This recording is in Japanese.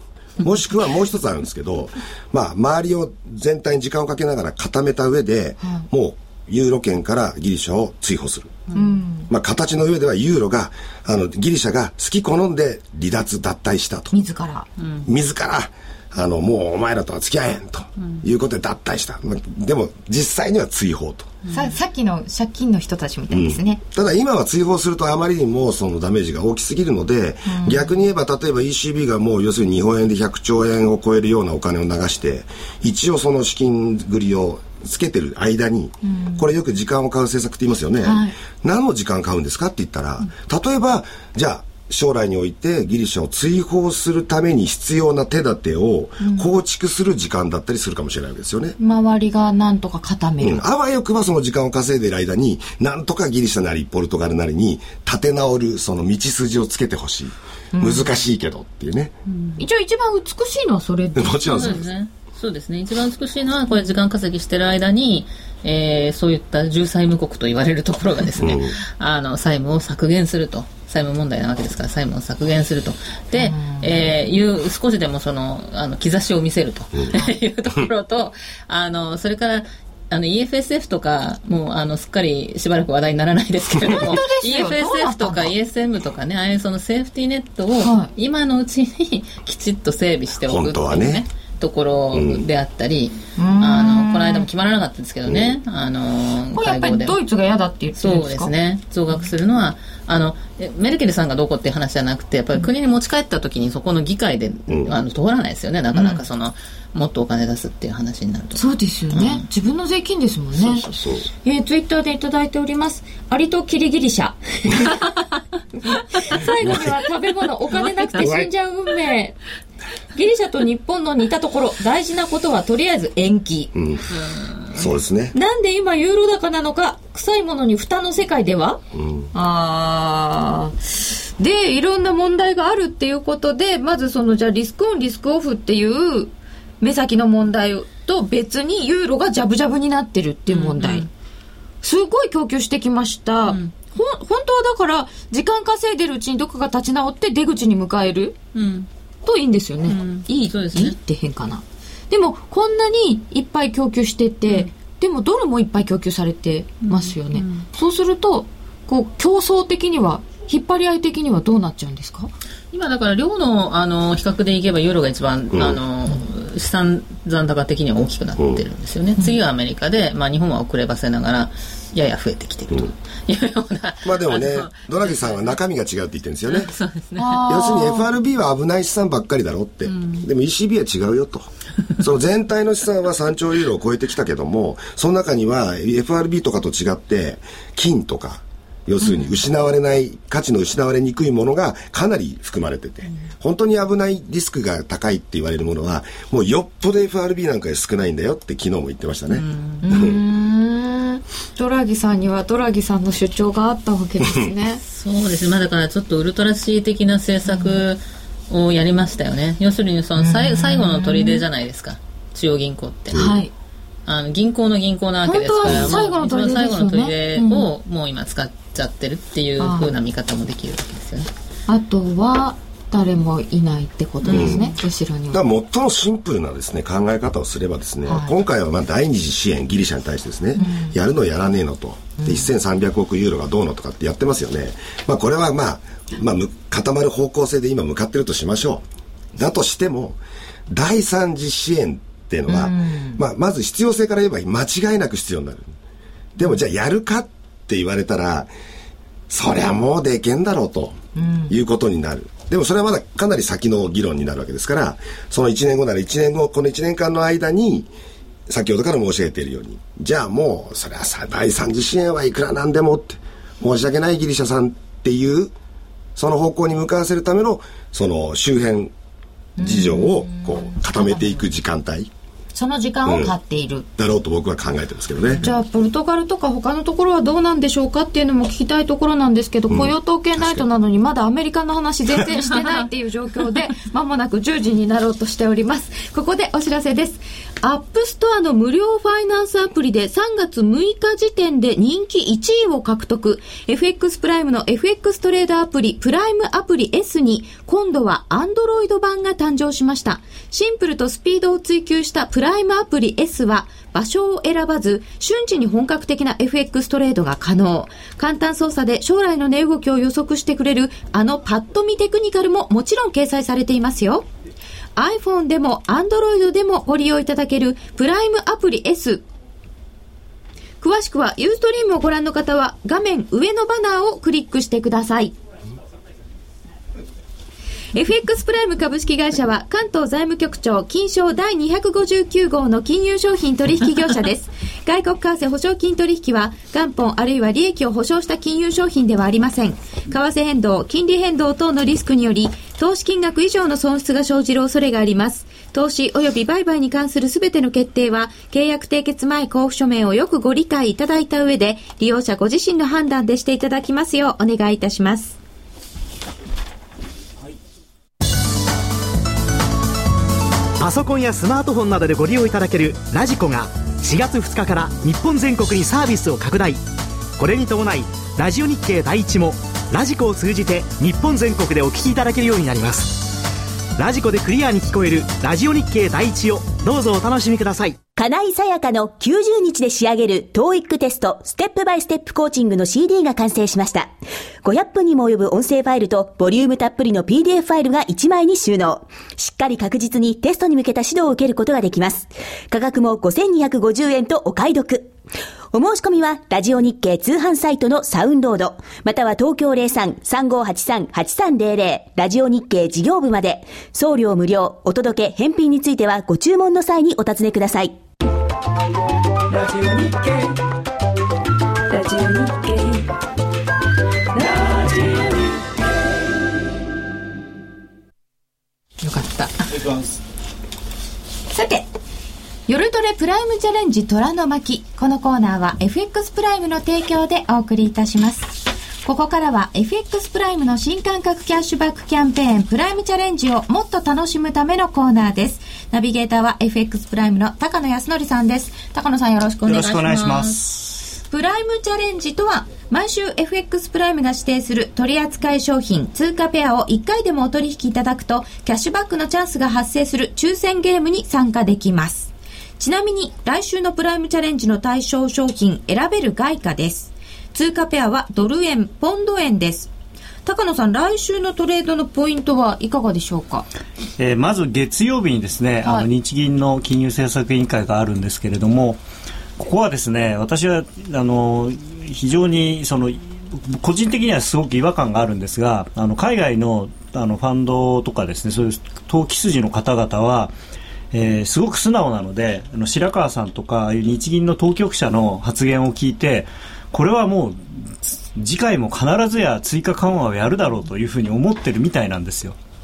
もしくはもう一つあるんですけど、まあ、周りを全体に時間をかけながら固めた上で、もう、ユーロ圏からギリシャを追放する。うん、まあ、形の上ではユーロが、あの、ギリシャが好き好んで離脱脱退したと。自ら。うん、自ら。あの、もうお前らとは付き合えんと。いうことで脱退した。でも実際には追放と。ささっきの借金の人たちみたいですね、うん、ただ今は追放するとあまりにもそのダメージが大きすぎるので、うん、逆に言えば例えば ECB がもう要するに日本円で100兆円を超えるようなお金を流して一応その資金繰りをつけてる間に、うん、これよく時間を買う政策って言いますよね、はい、何の時間買うんですかって言ったら、例えばじゃあ将来においてギリシャを追放するために必要な手立てを構築する時間だったりするかもしれないわけですよね。周りがなんとか固める。うん、あわよくばその時間を稼いでいる間に、なんとかギリシャなりポルトガルなりに立て直るその道筋をつけてほしい。難しいけどっていうね。うん、一応一番美しいのはそれもちろんそうですね。そうですね。一番美しいのは、これ時間稼ぎしてる間に、えー、そういった重債務国と言われるところがですね、うん、あの、債務を削減すると。債務問題なわけですから債務を削減すると。で、えー、いう少しでもそのあの兆しを見せると、いうところとあのそれからあの EFSF とかもうあのすっかりしばらく話題にならないですけれども EFSF とか ESM とかねああいうそのセーフティーネットを今のうちにきちっと整備しておくっていうねね。ところであったり、うん、あのこの間も決まらなかったんですけどね、うん、あのこれやっぱりドイツが嫌だって言ってるんですか？そうですね。増額するのはあのメルケルさんがどこっていう話じゃなくてやっぱり国に持ち帰った時にそこの議会で、うん、あの通らないですよね。なかなかその、もっとお金出すっていう話になると。そうですよね、うん、自分の税金ですもんね。そうそうそう。えー、ツイッターで頂いております。アリとキリギリシャ。最後には食べ物お金なくて死んじゃう運命。ギリシャと日本の似たところ。大事なことはとりあえず延期、うん、そうですね。なんで今ユーロ高なのか臭いものに蓋の世界では、うん、ああでいろんな問題があるっていうことでまずそのじゃあリスクオンリスクオフっていう目先の問題と別にユーロがジャブジャブになってるっていう問題、うんうん、すごい供給してきました、うん、ほ本当はだから時間稼いでるうちにどこか立ち直って出口に迎える、うん、といいんですよね、うん、いいそうですね。いいって変かなでもこんなにいっぱい供給してて、うん、でもドルもいっぱい供給されてますよね、そうするとこう競争的には引っ張り合い的にはどうなっちゃうんですか？今だから量のあの比較でいけばユーロが一番、あの資産残高的には大きくなってるんですよね、次はアメリカで、まあ、日本は遅ればせながらやや増えてきてると。いうような、まあでもねドラギさんは中身が違うって言ってるんですよね。そうですね。要するに FRB は危ない資産ばっかりだろうって、うん、でも ECB は違うよと その全体の資産は3兆ユーロを超えてきたけどもその中には FRB とかと違って金とか要するに失われない、価値の失われにくいものがかなり含まれてて、本当に危ないリスクが高いって言われるものは、もうよっぽど FRB なんかより少ないんだよって昨日も言ってましたね。ドラギさんにはドラギさんの主張があったわけですね。そうですね。まあだからちょっとウルトラシー的な政策をやりましたよね。要するにその最最後の砦じゃないですか。中央銀行って。はい。あの銀行の銀行なわけですから、最後の砦、ね、最後の砦をもう今使っちゃってるっていうふうな見方もできるわけですよね。あとは誰もいないってことですね、うん、後ろには。だ最もシンプルなですね考え方をすればですね、はい、今回はまあ第二次支援ギリシャに対してですね、うん、やるのやらねえのと、で1300億ユーロがどうのとかってやってますよね。まあこれはまあまあ固まる方向性で今向かってるとしましょう。だとしても第三次支援っていうのは、うん、まあまず必要性から言えば間違いなく必要になる。でもじゃあやるかって言われたらそりゃもうでけんだろうということになる。でもそれはまだかなり先の議論になるわけですから、その1年後なら1年後、この1年間の間に、先ほどから申し上げているように、じゃあもう、それはさ、第三次支援はいくらなんでもって、申し訳ないギリシャさんっていう、その方向に向かわせるための、その周辺事情をこう固めていく時間帯。その時間を買っている、うん、だろうと僕は考えてますけどね。じゃあポルトガルとか他のところはどうなんでしょうかっていうのも聞きたいところなんですけど、うん、雇用統計ナイトなのにまだアメリカの話全然してないっていう状況でまもなく10時になろうとしております。ここでお知らせです。アップストアの無料ファイナンスアプリで3月6日時点で人気1位を獲得。FX プライムの FX トレーダーアプリプライムアプリ S に今度は Android 版が誕生しました。シンプルとスピードを追求したプライムアプリ S は場所を選ばず瞬時に本格的な FX トレードが可能。簡単操作で将来の値動きを予測してくれるあのパッと見テクニカルももちろん掲載されていますよ。iPhone でも Android でもご利用いただけるプライムアプリ S 詳しくはユーストリームをご覧の方は画面上のバナーをクリックしてください。FX プライム株式会社は関東財務局長金賞第259号の金融商品取引業者です。外国為替保証金取引は元本あるいは利益を保証した金融商品ではありません。為替変動、金利変動等のリスクにより投資金額以上の損失が生じる恐れがあります。投資及び売買に関するすべての決定は、契約締結前交付書面をよくご理解いただいた上で、利用者ご自身の判断でしていただきますようお願いいたします。パソコンやスマートフォンなどでご利用いただけるラジコが4月2日から日本全国にサービスを拡大。これに伴いラジオ日経第一もラジコを通じて日本全国でお聴きいただけるようになります。ラジコでクリアに聞こえるラジオ日経第一をどうぞお楽しみください。金井さやかの90日で仕上げる TOEIC テストステップバイステップコーチングの CD が完成しました。500分にも及ぶ音声ファイルとボリュームたっぷりの PDF ファイルが1枚に収納。しっかり確実にテストに向けた指導を受けることができます。価格も5250円とお買い得。お申し込みは、ラジオ日経通販サイトのサウンロード、または東京03-3583-8300、ラジオ日経事業部まで、送料無料、お届け、返品についてはご注文の際にお尋ねください。ラジオ日経ラジオ日経。ラジオよかった。さて夜トレプライムチャレンジ虎の巻このコーナーは FX プライムの提供でお送りいたしますここからは FX プライムの新感覚キャッシュバックキャンペーンプライムチャレンジをもっと楽しむためのコーナーです。ナビゲーターは FX プライムの高野康則さんです。高野さんよろしくお願いします。よろしくお願いします。プライムチャレンジとは、毎週 FX プライムが指定する取扱い商品、通貨ペアを1回でもお取引いただくと、キャッシュバックのチャンスが発生する抽選ゲームに参加できます。ちなみに、来週のプライムチャレンジの対象商品、選べる外貨です。通貨ペアはドル円、ポンド円です。高野さん、来週のトレードのポイントはいかがでしょうか、えー、まず月曜日にですね、はい、あの日銀の金融政策委員会があるんですけれども、ここはですね、私はあの非常にその個人的にはすごく違和感があるんですが、あの海外のあのファンドとかですね、そういう投機筋の方々は、えー、すごく素直なので、あの白川さんとか、日銀の当局者の発言を聞いて、これはもう次回も必ずや追加緩和をやるだろうというふうに思ってるみたいなんですよ。